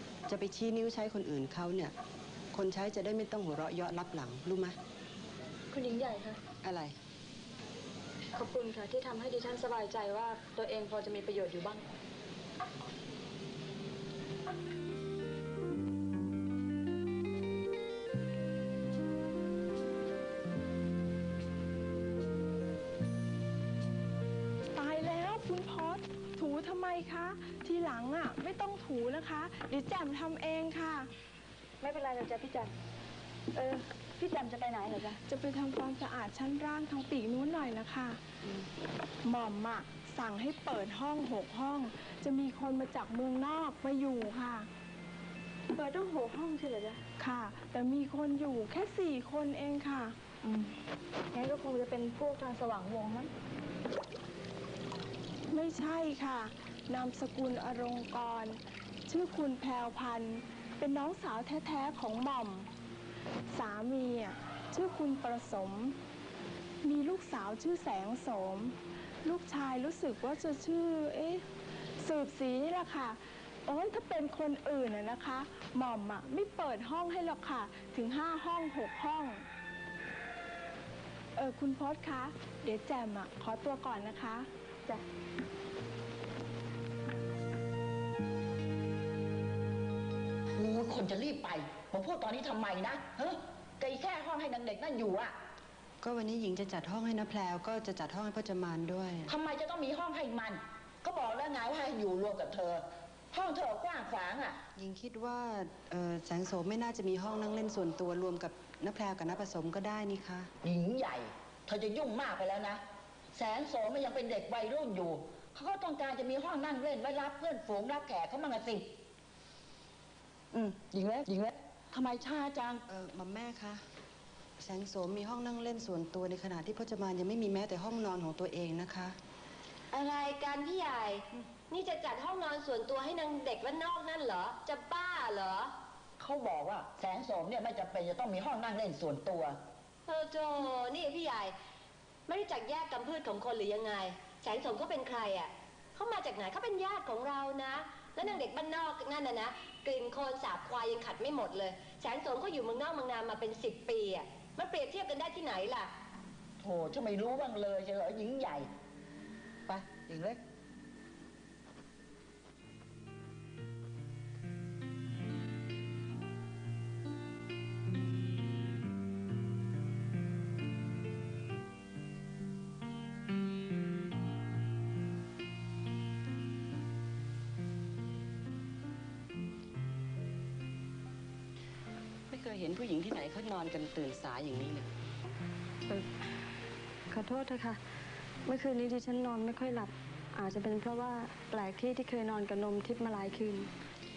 จะไปชี้นิ้วใช้คนอื่นเขาเนี่ย คนใช้จะได้ไม่ต้องหัวเราะเยาะรับหลังรู้ไหม คุณหญิงใหญ่ค่ะ อะไร ขอบคุณค่ะ ที่ทำให้ดิฉันสบายใจว่าตัวเองพอจะมีประโยชน์อยู่บ้าง ตายแล้วคุณพอดถูทำไมคะ ทีหลังอะ ไม่ต้องถูนะคะ เดี๋ยวแจ่มทำเองค่ะ ไม่เป็นไรหรอกจ้ะพี่จัน เออ พี่จันจะไปไหนเหรอจ๊ะ จะไปทำความสะอาดชั้นล่างทางปีกนู้นหน่อยนะคะหม่อมอะสั่งให้เปิดห้องหกห้อง จะมีคนมาจากเมืองนอกมาอยู่ค่ะ เปิดต้องหกห้องใช่เหรอจ๊ะ ค่ะ แต่มีคนอยู่แค่สี่คนเองค่ะ อืมงั้นก็คงจะเป็นพวกทางสว่างวงมั้ง ไม่ใช่ค่ะ นามสกุลอรงกร ชื่อคุณแพรวพันธ์ เป็นน้องสาวแท้ ๆ ของหม่อม สามีอะชื่อคุณประสม มีลูกสาวชื่อแสงสม ลูกชายรู้สึกว่าจะชื่อ เอ๊ะ สืบสีนี่แหละค่ะ โอ้ยถ้าเป็นคนอื่นน่ะนะคะ หม่อมอะไม่เปิดห้องให้หรอกค่ะ ถึงห้าห้องหกห้อง เออ คุณพศคะ เดี๋ยวแจมอะ ขอตัวก่อนนะคะจ้ะโอ้ยคนจะรีบไป ผมพูดตอนนี้ทำไมนะเฮ้ยไกแค่ห้องให้นางเด็กนั่นอยู่อะก็วันนี้หญิงจะจัดห้องให้นะแพลวก็จะจัดห้องให้พจมานด้วยทำไมจะต้องมีห้องให้มัน ก็บอกแล้วไงว่าให้อยู่รวมกับเธอ ห้องเธอกว้างขวางอะหญิงคิดว่าเอ่อแสงโสมไม่น่าจะมีห้องนั่งเล่นส่วนตัวรวมกับน้าแพรวกับน้าผสมก็ได้นี่คะหญิงใหญ่ เธอจะยุ่งมากไปแล้วนะ แสนโสมมันยังเป็นเด็กวัยรุ่นอยู่เขาก็ต้องการจะมีห้องนั่งเล่นไว้รับเพื่อนฝูงรับแขกเขามั่งอะสิ อืมหญิงเล็กหญิงเล็ก ทำไมช้าจัง เออหมอมแม่คะ แสงโสมมีห้องนั่งเล่นส่วนตัวในขณะที่พจมานยังไม่มีแม้แต่ห้องนอนของตัวเองนะคะ อะไรกันพี่ใหญ่ นี่จะจัดห้องนอนส่วนตัวให้นางเด็กว่านนอกนั่นเหรอ จะบ้าเหรอ เขาบอกว่าแสนโสมเนี่ยไม่จำเป็นจะต้องมีห้องนั่งเล่นส่วนตัว เออโจนี่พี่ใหญ่ ไม่รู้จักแยกกำพืชของคนหรือยังไง แสนสมเขาเป็นใครอะ เขามาจากไหนเขาเป็นญาติของเรานะ แล้วนางเด็กบ้านนอกนั่นนะนะกลิ่นโคลนสาบควายยังขัดไม่หมดเลย แสนสมเขาอยู่เมืองนอกเมืองนามาเป็นสิบปีอะมันเปรียบเทียบกันได้ที่ไหนล่ะโถจะไม่รู้บ้างเลยจะเหรอหญิงใหญ่ไปหญิงเล็ก ยเห็นผู้หญิงที่ไหนเขานอนกันตื่นสายอย่างนี้เลยขอโทษเถอะค่ะ เมื่อคืนนี้ดิฉันนอนไม่ค่อยหลับ อาจจะเป็นเพราะว่าแปลกที่ที่เคยนอนกับนมทิพย์มาหลายคืน